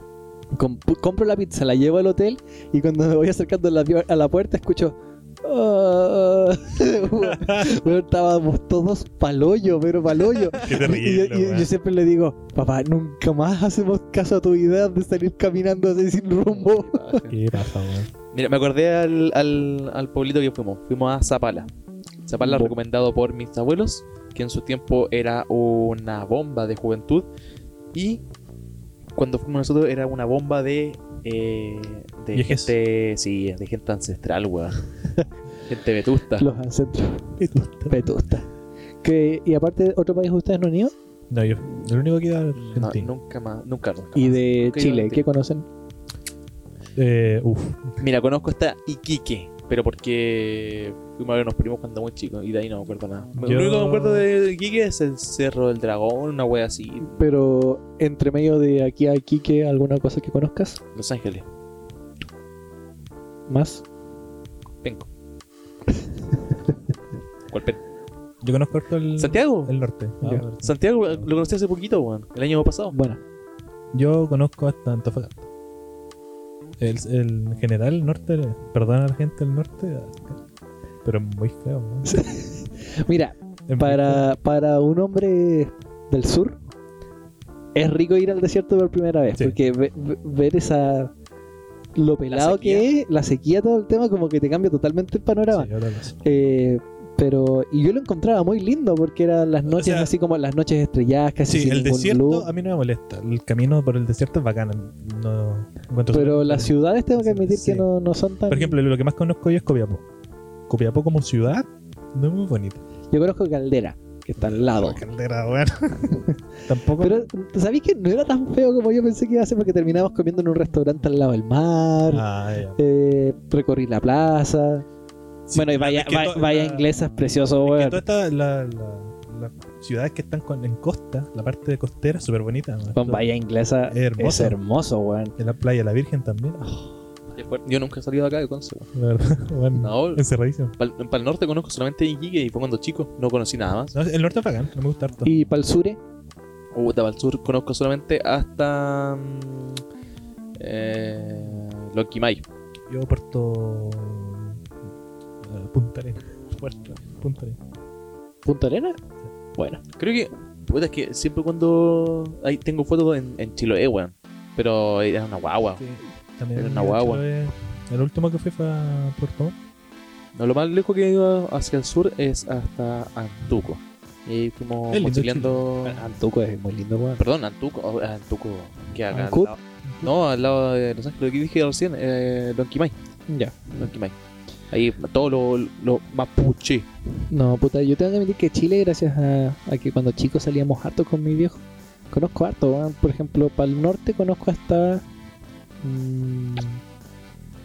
Com- compro la pizza, la llevo al hotel y cuando me voy acercando a la, pio- a la puerta escucho... "Ah". Weón, estábamos todos palollo, pero palollo. Qué Y yo, terrible, yo- yo weón. siempre le digo, papá, nunca más hacemos caso a tu idea de salir caminando así sin rumbo. ¿Qué pasa, weón? Mira, me acordé al, al, al pueblito que fuimos. Fuimos a Zapala. Zapala, Bo- recomendado por mis abuelos, que en su tiempo era una bomba de juventud. Y cuando fuimos nosotros era una bomba de. eh, de Viejes. gente. Sí, de gente ancestral, weón. gente vetusta. Los ancestros. Vetusta. Que, y aparte, ¿otro país ustedes no han ido? No, yo. El único que iba a No, Argentina. nunca más, nunca, nunca. Y más. Nunca de he ido a Chile, Argentina. ¿qué conocen? Eh, uf. Mira, conozco esta Iquique, pero porque fuimos a ver unos primos cuando muy chico y de ahí no me acuerdo nada. Lo Yo- único que me acuerdo de Iquique es el Cerro del Dragón, una wea así, Pero entre medio de aquí a Iquique, ¿alguna cosa que conozcas? Los Ángeles. ¿Más? ¿Cuál pe- Yo conozco harto el, ¿Santiago? el norte. Ah, Ya. perfecto. Santiago eh, lo conocí hace poquito, weón, el año pasado. Mm. Bueno, Yo conozco hasta Antofagasta. El, el general el norte, perdona a la gente del norte, ah, pero es muy feo. ¿no? mira, Es muy feo. para, para un hombre del sur, es rico ir al desierto por primera vez, Sí. porque ve- ve- ver esa. Lo pelado que es, la sequía, todo el tema, como que te cambia totalmente el panorama. Sí, otra cosa. Eh, pero y yo lo encontraba muy lindo porque eran las noches sea, así como las noches estrelladas casi Sí, sin el ningún desierto luz. a mí no me molesta. El camino por el desierto es bacán. No encuentro pero las ciudades tengo que admitir Sí. que no, no son tan Por ejemplo, lo que más conozco yo es Copiapó. Copiapó como ciudad no es muy bonita. yo conozco Caldera que está al lado Caldera, bueno. Tampoco. pero sabéis que no era tan feo como yo pensé que iba a ser porque terminamos comiendo en un restaurante al lado del mar Ah, ya. eh, recorrí la plaza Sí, bueno y la- vaya, es que va- to- vaya la- inglesa es precioso Es weón. que todas estas- la- la- las ciudades que están con- en costa, la parte de costera es súper bonita. ¿no? Bueno, vaya inglesa Es hermoso. es hermoso weón. En la playa de la Virgen también. Qué fuerte. Yo nunca he salido de acá de Conce. weón. La verdad, bueno, No. encerradísimo. Pal- Para el norte conozco solamente Iquique y fue cuando chico, no conocí nada más. No, el norte es bacán, no me gusta harto. y Palsure Puta, para el sur conozco solamente hasta. mm, eh, Lonquimay. Yo Puerto... eh, Punta Arenas. Puerto Punta Arenas. Punta Arena bueno Creo que. Puta, es que siempre cuando. Ahí tengo fotos en, en Chiloé, weón. Pero eh, era una Ah. guagua. También Era he una ido a guagua. Chiloé. El último que fui fue a Puerto Montt. No, lo más lejos que he ido hacia el sur es hasta Antuco. Y ahí fuimos Es lindo mochileando. Antuco es muy lindo weón. Perdón, Antuco. oh, Antuco. ¿Qué acá? al Ancud. lado- No, al lado de Los Ángeles, lo que dije recién, eh, Lonquimay. ya Lonquimay. Ahí todo lo, lo mapuche. No, puta, yo tengo que admitir que Chile, gracias a, a que cuando chicos salíamos harto con mi viejo, conozco harto. weón. Por ejemplo, para el norte conozco hasta. mm,